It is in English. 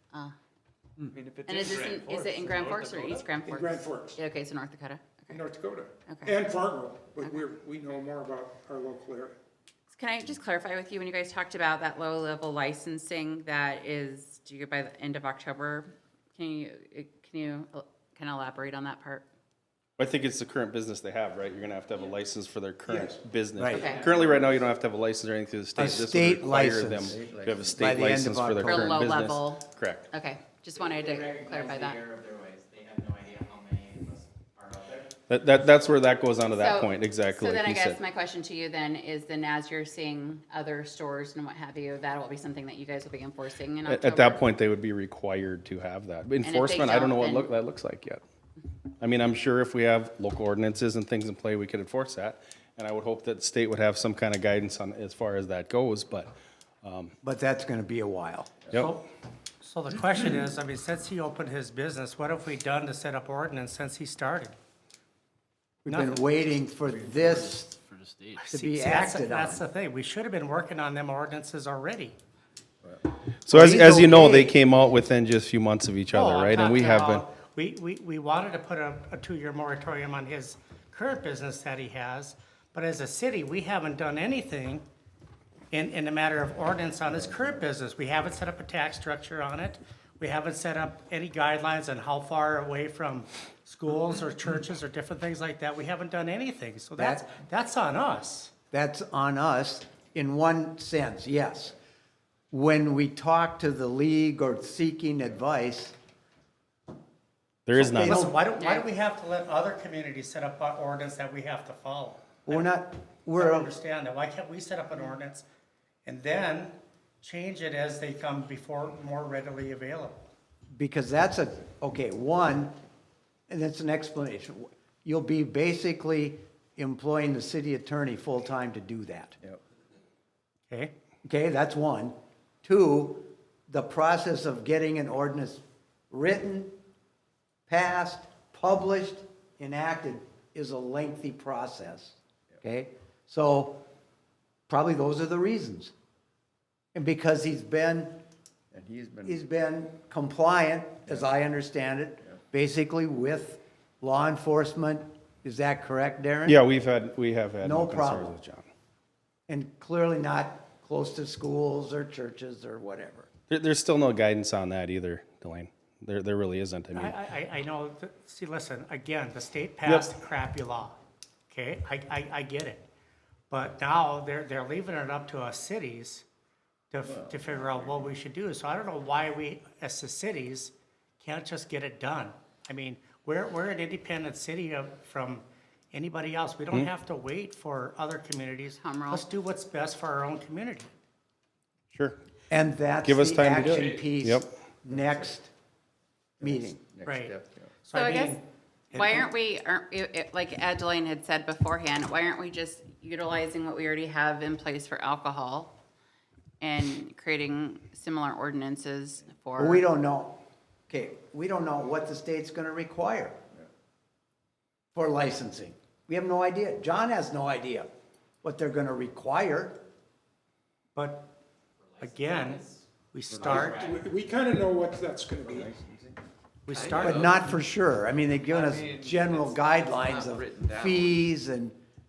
And is this, in- is it in Grand Forks or East Grand in Forks? Grand Forks, Yeah, Okay, so North Dakota, in okay. North Dakota. Okay. And Fargo, but we're, we know more about our local area. Can I just clarify with you, when you guys talked about that low-level licensing that is due by the end of October, can you, can you, can I elaborate on that part? I think it's the current business they have, right? You're gonna have to have a license for their current Yes. business. Right. Okay. Currently, right now, you don't have to have a license or anything through the state. A This would state require them license. to have a By state the end of license for their October. For current low business. level. Correct. Okay, just wanted They to recognize clarify the that. error of their ways. They have no idea how many of us are out there. That, that, that's where that goes on to that So- point, exactly So like then I you guess said. my question to you then is then as you're seeing other stores and what have you, that'll be something that you guys will be enforcing in At, October? at that point, they would be required to have that. Enforcement, I don't know what don't, look, then- that looks like yet. I mean, I'm sure if we have local ordinances and things in play, we could enforce that. And I would hope that the state would have some kind of guidance on, as far as that goes, but, But that's going to be a while. yep. So the question is, I mean, since he opened his business, what have we done to set up ordinance since he started? We've been Nothing. waiting for this to See, be that's- acted on. That's the thing, we should have been working on them ordinances already. So as, He's as you know, they okay. came out within just a few months of each Oh, other, I'm right? And we talking have been, about- We, we, we wanted to put a, a two-year moratorium on his current business that he has, but as a city, we haven't done anything in, in the matter of ordinance on his current business. We haven't set up a tax structure on it. We haven't set up any guidelines on how far away from schools or churches or different things like that. We haven't done anything, so that's, that's on us. That's on us in one sense, yes. When we talk to the league or seeking advice, there is none. They Listen, why do, why do we have to let other communities set up our ordinance that we have to follow? we're not, I don't we're, understand that. Why can't we set up an ordinance and then change it as they come before more readily available? because that's a, okay, one, and that's an explanation. You'll be basically employing the city attorney full-time to do that. Eh? Okay, Okay, that's one. Two, the process of getting an ordinance written, passed, published, enacted is a lengthy process. Okay? So probably those are the reasons. And because he's been, And he's been, he's been compliant, as I understand it, basically with law enforcement. Is that correct, Darren? Yeah, we've had, we have had No no concerns problem. with John. And clearly not close to schools or churches or whatever. There, there's still no guidance on that either, Delane. There, there really isn't. I I, mean, I, I- I know, that- see, listen, again, the state passed a crappy law, okay? I, I, I get it. But now they're, they're leaving it up to us cities to, f- to figure out what we should do. So I don't know why we, as the cities, can't just get it done. I mean, we're, we're an independent city of, from anybody else. We Hmm? don't have to wait for other communities. Home rule. Let's do what's best for our own community. sure. And that's Give us the time to do action it. piece Yep. next meeting. Right. step, yeah. So So I guess, mean, why aren't we, aren't, it- it- like Adeline had said beforehand, why aren't we just utilizing what we already have in place for alcohol? And creating similar ordinances for. We don't know, okay, we don't know what the state's gonna require for licensing. We have no idea. John has no idea what they're gonna require. But again, we start, We- We kind of know what that's going to be. we start. But not for sure. I mean, they've given us general guidelines of fees and